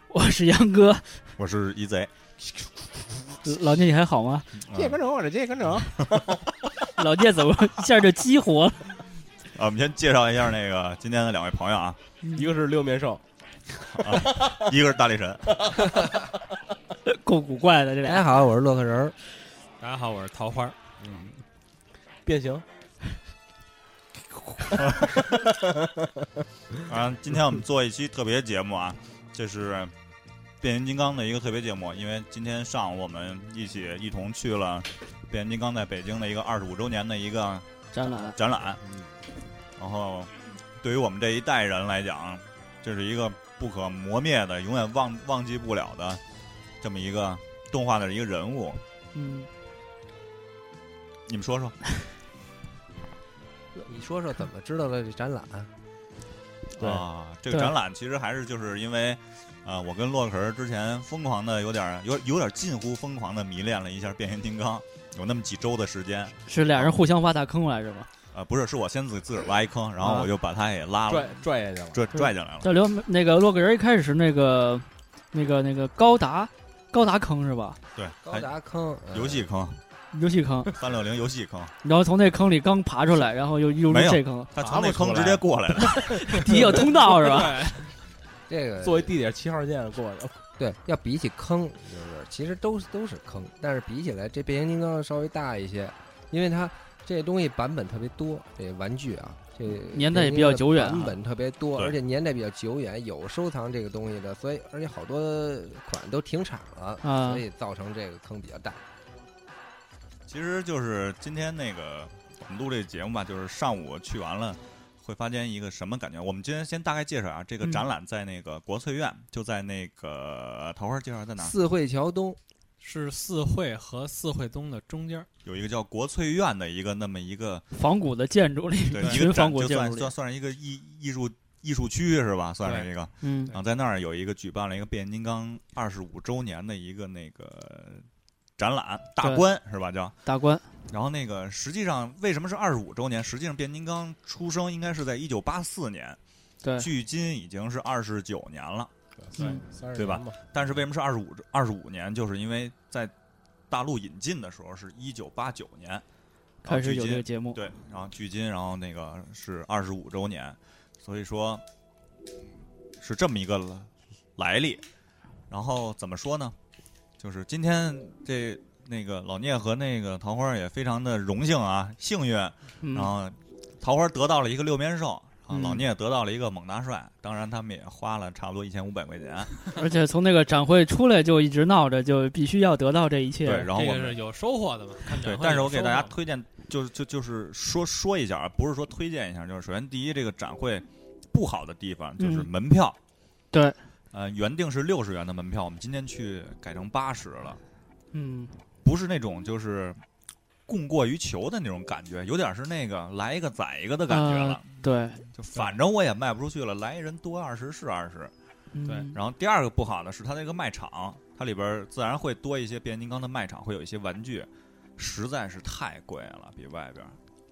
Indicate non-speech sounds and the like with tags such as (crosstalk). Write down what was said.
我是杨哥，我是 E 一贼，老聂你还好吗？借根轴，我是借根轴。老聂怎么 (laughs) 一下就激活了？啊，我们先介绍一下那个今天的两位朋友啊， (laughs) 一个是六面兽，一个是大力神，够古怪的这大俩，家好，我是洛克人儿。大家好，我是桃花。嗯变形啊，今天我们做一期特别节目啊，这是变形金刚的一个特别节目，因为今天上午我们一起一同去了变形金刚在北京的一个二十五周年的一个展啊览展览，然后对于我们这一代人来讲，这是一个不可磨灭的、永远忘忘记不了的这么一个动画的一个人物，嗯，你们说说。你说说怎么知道的这展览？啊对啊，这个对展览其实还是就是因为，呃，我跟洛克儿之前疯狂的有点儿有有点儿近乎疯狂的迷恋了一下变形金刚，有那么几周的时间，是俩人互相挖大坑来着吧？呃，不是，是我先自自个儿挖一坑，然后我就把他给拉了，拽拽下去了。拽拽进来了。这刘那个洛克人一开始是那个那个那个高达高达坑是吧？对，高还达坑游戏坑，游戏 (laughs) 坑，三六零游戏坑，然后从那坑里刚爬出来，然后又又入没有这坑，他从那坑直接过来的。底有通道是 (laughs) 吧？哎这个哦作为地铁七号线过去，对，要比起坑，就是其实都是都是坑，但是比起来，这变形金刚稍微大一些，因为它这东西版本特别多，这玩具啊，这嗯年代也比较久远啊版本特别多，对而且年代比较久远，有收藏这个东西的，所以而且好多款都停产了，啊所以造成这个坑比较大。其实就是今天那个我们录这节目吧，就是上午去完了。会发现一个什么感觉？我们今天先大概介绍啊，这个嗯展览在那个国粹院，就在那个呃桃花介绍在哪儿？四惠桥东，是四惠和四惠东的中间儿，有一个叫国粹院的一个那么一个仿古的建筑里，对一群个仿展，古就建算筑里算，算是一个艺艺术艺术区是吧？算是一个，嗯然后在那儿有一个举办了一个变形金刚二十五周年的一个那个展览大对观是吧？叫大关，然后那个实际上为什么是二十五周年？实际上变形金刚出生应该是在一九八四年，对距今已经是二十九年了。嗯三对吧？但是为什么是二十五二十五年？就是因为在大陆引进的时候是一九八九年，然后开始距有今这个节目，对，然后距今，然后那个是二十五周年，所以说是这么一个来历。然后怎么说呢？就是今天这那个老聂和那个桃花也非常的荣幸啊，幸运，嗯然，后桃花得到了一个六面兽。啊，嗯老聂得到了一个猛大帅，当然他们也花了差不多一千五百块钱。而且从那个展会出来就一直闹着，就必须要得到这一切，对，然后这我个们是有收获的嘛？看展对，会但是有我给收大家获推荐，就是就就是说说一下啊，不是说推荐一下，就是首先第一，这个展会不好的地方就是嗯门票，对，呃，原定是六十元的门票，我们今天去改成八十了，嗯，不是那种就是供过于求的那种感觉，有点是那个来一个宰一个的感觉了，呃对，就反正我也卖不出去了，来一人多二十是二十。对嗯然后第二个不好的是它那个卖场，它里边儿自然会多一些变形金刚的卖场，会有一些玩具，实在是太贵了，比外边儿。